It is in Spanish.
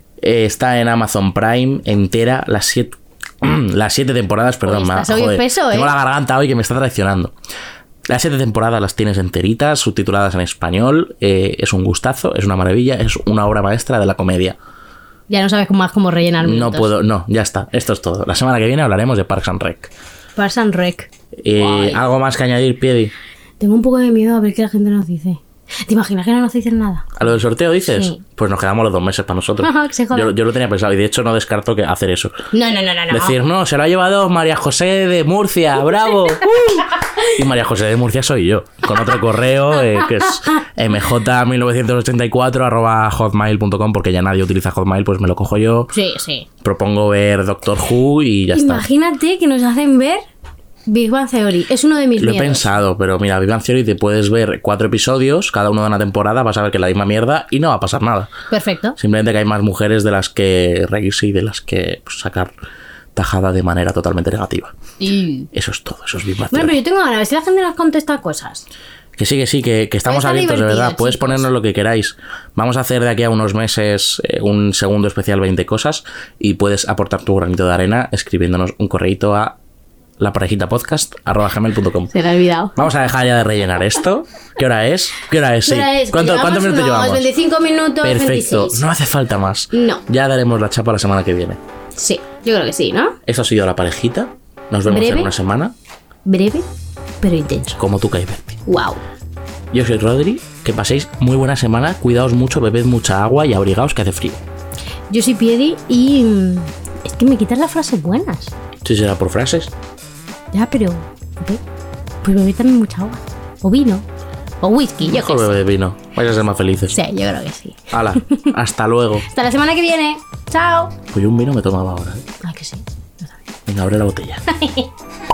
Eh, está en Amazon Prime entera, las siete, las siete temporadas, perdón, Uy, ma- estás hoy espeso, tengo ¿eh? la garganta hoy que me está traicionando. Las siete temporadas las tienes enteritas, subtituladas en español, eh, es un gustazo, es una maravilla, es una obra maestra de la comedia. Ya no sabes cómo- más cómo rellenar No minutos. puedo, no, ya está, esto es todo. La semana que viene hablaremos de Parks and Rec. Parks and Rec. Eh, ¿Algo más que añadir, Piedi? Tengo un poco de miedo a ver qué la gente nos dice. ¿Te imaginas que no nos dicen nada? ¿A lo del sorteo dices? Sí. Pues nos quedamos los dos meses para nosotros. Ajá, que se joda. yo, yo lo tenía pensado y de hecho no descarto que hacer eso. No, no, no, no. no. Decir, no, se lo ha llevado María José de Murcia, bravo. ¡Uh! Y María José de Murcia soy yo, con otro correo eh, que es mj1984.hotmail.com porque ya nadie utiliza Hotmail, pues me lo cojo yo. Sí, sí. Propongo ver Doctor Who y ya está. Imagínate que nos hacen ver Big Bang Theory. Es uno de mis Lo he miedos. pensado, pero mira, Vivan Theory te puedes ver cuatro episodios, cada uno de una temporada, vas a ver que es la misma mierda y no va a pasar nada. Perfecto. Simplemente que hay más mujeres de las que reírse y de las que pues, sacar tajada de manera totalmente negativa. Eso es todo, eso es Big Bang Bueno, Theory. pero yo tengo ganas de ver si la gente nos contesta cosas. Que sí, que sí, que, que estamos Está abiertos, de divertido, verdad. Puedes chicos. ponernos lo que queráis. Vamos a hacer de aquí a unos meses eh, un segundo especial 20 cosas y puedes aportar tu granito de arena escribiéndonos un correito a la parejita podcast Se la he olvidado. Vamos a dejar ya de rellenar esto. ¿Qué hora es? ¿Qué hora es? Sí. Ahora es- ¿Cuánto- ¿Cuántos unos minutos llevamos? 25 minutos, Perfecto. 26. No hace falta más. No. Ya daremos la chapa la semana que viene. Sí, yo creo que sí, ¿no? Eso ha sido la parejita. Nos vemos Breve. en una semana, Breve, pero intenso. como tú, Caiberti. Wow. Yo soy Rodri. Que paséis muy buena semana. Cuidaos mucho, bebed mucha agua y abrigaos que hace frío. Yo soy Piedi y... mm, Es que me quitas las frases buenas. Si será por frases. Ya, pero... ve, Pues bebé también mucha agua. O vino. O whisky, yo Mejor creo. bebed vino. Vais a ser más felices. Sí, yo creo que sí. Hala, hasta luego. Hasta la semana que viene. Chao. Pues yo un vino me tomaba ahora. ¿eh? Ah, que sí. Venga, abre la botella.